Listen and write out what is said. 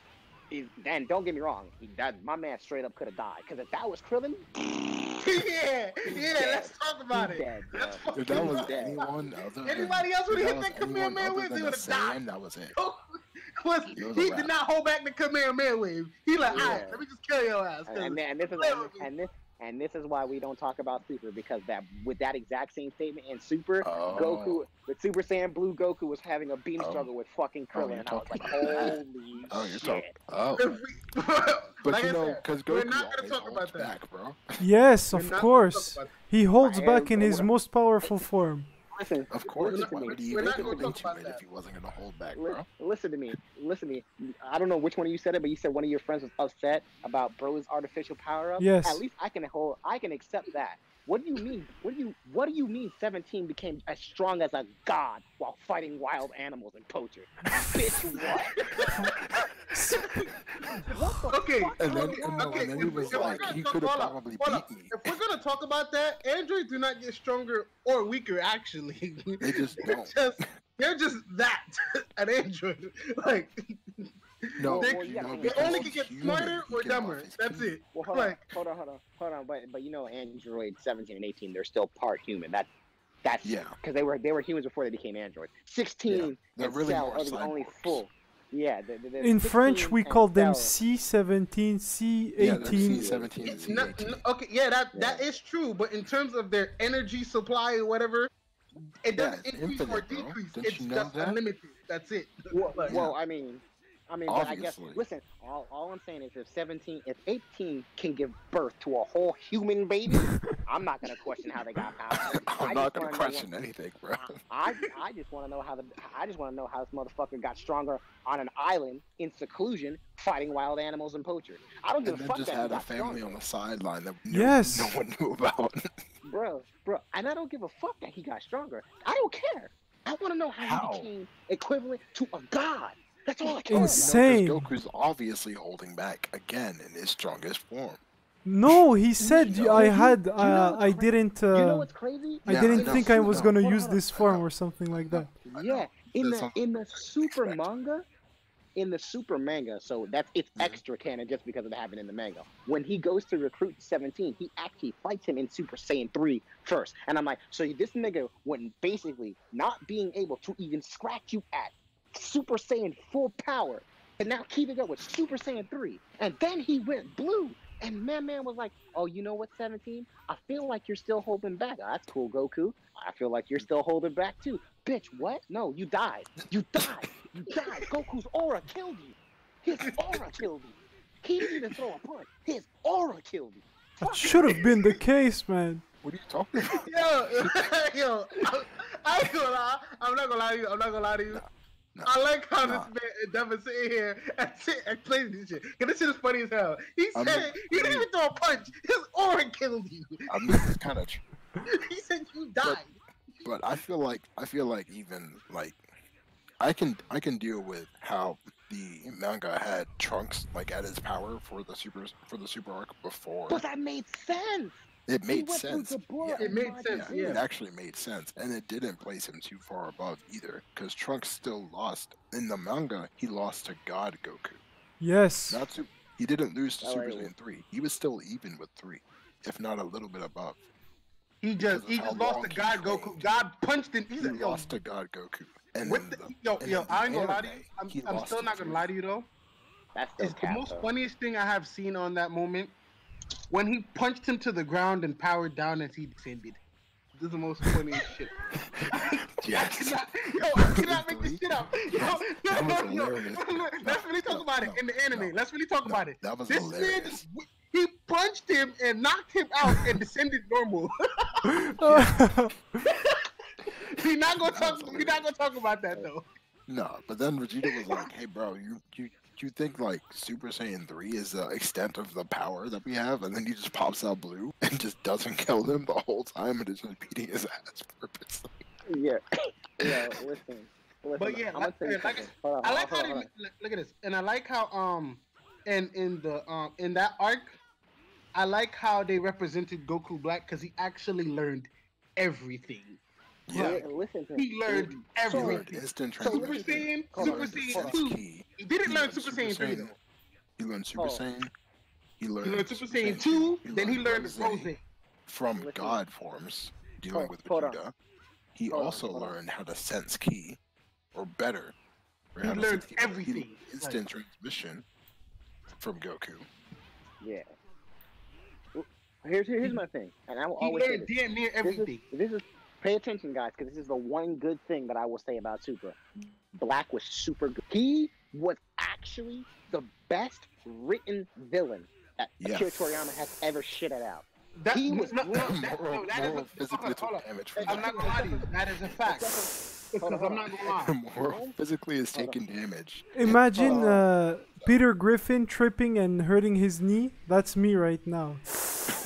is, and don't get me wrong, he, that my man straight up could have died. Because if that was Krillin, yeah, yeah. Let's talk about he's it. dead, Let's bro. fucking If that was talk about it. anyone other than Anybody else would if hit that anyone Kamehameha other wave, than they would've died. Saiyan, That was it. was, It was he did not hold back the command Kamehameha wave. He like, Yeah. alright, let me just kill your ass. 'cause and, and, and this is and, and this and this is why we don't talk about Super because that with that exact same statement in Super, Oh. Goku with Super Saiyan Blue Goku was having a beam Oh. struggle with fucking Oh, Krillin, you're and I was like, talking about that. holy Oh, you're shit! talking. Oh, but like you know, said, because we're Goku not gonna talk holds about that. back, bro. Yes, of course. He holds back in his most powerful form. Listen, Of course, listen why to me. would he even not gonna talk about it that. if he wasn't gonna hold back, Li- bro? listen to me. Listen to me. I don't know which one of you said it, but you said one of your friends was upset about Bro's artificial power up. Yes. At least I can hold. I can accept that. What do you mean? What do you What do you mean? Seventeen became as strong as a god while fighting wild animals and poachers. Bitch, what? what the Okay, fuck? And then- and wrong then- and then he was you? like, gonna he could've probably up. beat me. If we're gonna talk about that, androids do not get stronger or weaker. Actually, They just They're don't. just they're just that an android. Like No, They- well, you yeah, know, they they only can get smarter or dumber. That's it. Well, hold Like on, hold on, hold on, hold on. But but you know, Android 17 and 18, they're still part human. That's that's Yeah. because they were they were humans before they became androids. 16 They're and really Cell are the only full. Yeah. The, the, the In French, we call them C17, C18. C17 and It's not- okay, yeah, that Yeah. that is true. But in terms of their energy supply or whatever, it doesn't it's increase or infinite, bro. decrease. It's just that? unlimited. That's it. Well, Like, well, I mean, I mean, but I guess listen. All, all I'm saying is, if 17, if 18 can give birth to a whole human baby, I'm not gonna question how they got power. I I'm just not gonna wanna know question anything, bro. I, I just want to know how the I just want to know how this motherfucker got stronger on an island in seclusion fighting wild animals and poachers. I don't give And a fuck just that he had a family stronger, on the sideline that no, Yes. no one knew about. bro, bro, and I don't give a fuck that he got stronger. I don't care. I want to know how, How? he became equivalent to a god. That's all I care Insane. You know, 'cause Goku's obviously holding back again in his strongest form. No, he said know- I had. you know Uh, I cra- didn't. about. You know Uh, what's crazy? I Yeah, didn't know, think I I was know. gonna Hold use this form or something like that. Yeah, in the in the super expect. manga, in the super manga, so that's it's Mhm. extra canon just because of it happened in the manga. When he goes to recruit 17, he actually fights him in Super Saiyan 3 first. And I'm like, so this nigga went basically not being able to even scratch you at Super Saiyan full power, and now keep it up with Super Saiyan 3. And then he went blue. And Man Man was like, Oh, you know what, 17? I feel like you're still holding back. Oh, that's cool, Goku. I feel like you're still holding back too. Bitch, what? No, you died. You died. You died. Goku's aura killed you. His aura killed you. He didn't even throw a punch. His aura killed you. That should have been the case, man. What are you talking about? Yo, yo, I, I ain't gonna lie. I'm not gonna lie to you. I'm not gonna lie to you. No. I like how Nah. this man Devin sitting here and sit and play this shit. Cause this shit is funny as hell. He I said mean- you didn't even throw a punch. His aura killed you. I mean, it's kind of true. he said you died. but I feel like I feel like even like I can I can deal with how the manga had Trunks like at his power for the super for the super arc before. But that made sense. It made sense. Yeah. It made sense, yeah. It actually made sense, and it didn't place him too far above either, because Trunks still lost in the manga. He lost to God Goku, Yes. not to. He didn't lose to Oh, Super. Saiyan three. He was still even with three, if not a little bit above. He just he just lost to he God Goku. God punched him. He He said, yo, lost to God Goku, and with the, the- yo, and yo, I ain't gonna lie to you. I'm, I'm still not gonna three. lie to you though. That's It's the most though. funniest thing I have seen on that moment when he punched him to the ground and powered down as he descended. This is the most funny shit. Yes. I cannot, yo, I cannot make this shit up. Yo, Yes, yo, that was yo, yo. Let's really talk No, about no, it in the anime. no, Let's really talk no, about it. That was This man, hilarious. he punched him and knocked him out and descended normal. We're not gonna talk. We're not gonna talk about that though. No, but then Vegeta was like, "Hey, bro, you you you think like Super Saiyan three is the extent of the power that we have?" And then he just pops out blue and just doesn't kill him the whole time and is just beating his ass purposely. Yeah. yeah, listen. listen But yeah, I'm like- like I something. s- Hold on, I like how they look, look at this, and I like how um, and in the um in that arc, I like how they represented Goku Black because he actually learned everything. Yeah. Yeah, listen to He learned everything. learned instant So Super. Saiyan, Super Saiyan 2. Key. He didn't He learn learned Super Saiyan 3 though. He learned Super Oh. Saiyan. He learned He learned Super Saiyan 2, then he learned Rose Rose. from Listen. God forms, dealing Hold- with hold on. Vegeta. He Hold also hold on. learned how to sense ki, or better. or He how learned sense ki, but he everything. learned Instant transmission from Goku. Yeah. Well, Here's here's my thing, and I will He always say learned this. damn near This everything. is, this is pay attention, guys, because this is the one good thing that I will say about Super. Black was super good. He was actually the best written villain that Yeah. Akira Toriyama has ever shitted out. That, he was no, no, that, Moral, no, that moral is a, physically hold on, hold on. damage I'm not gonna lie to you. That is a fact. Hold on, Because hold I'm not gonna lie. Moral physically is taking damage. Imagine uh, Peter Griffin tripping and hurting his knee. That's me right now.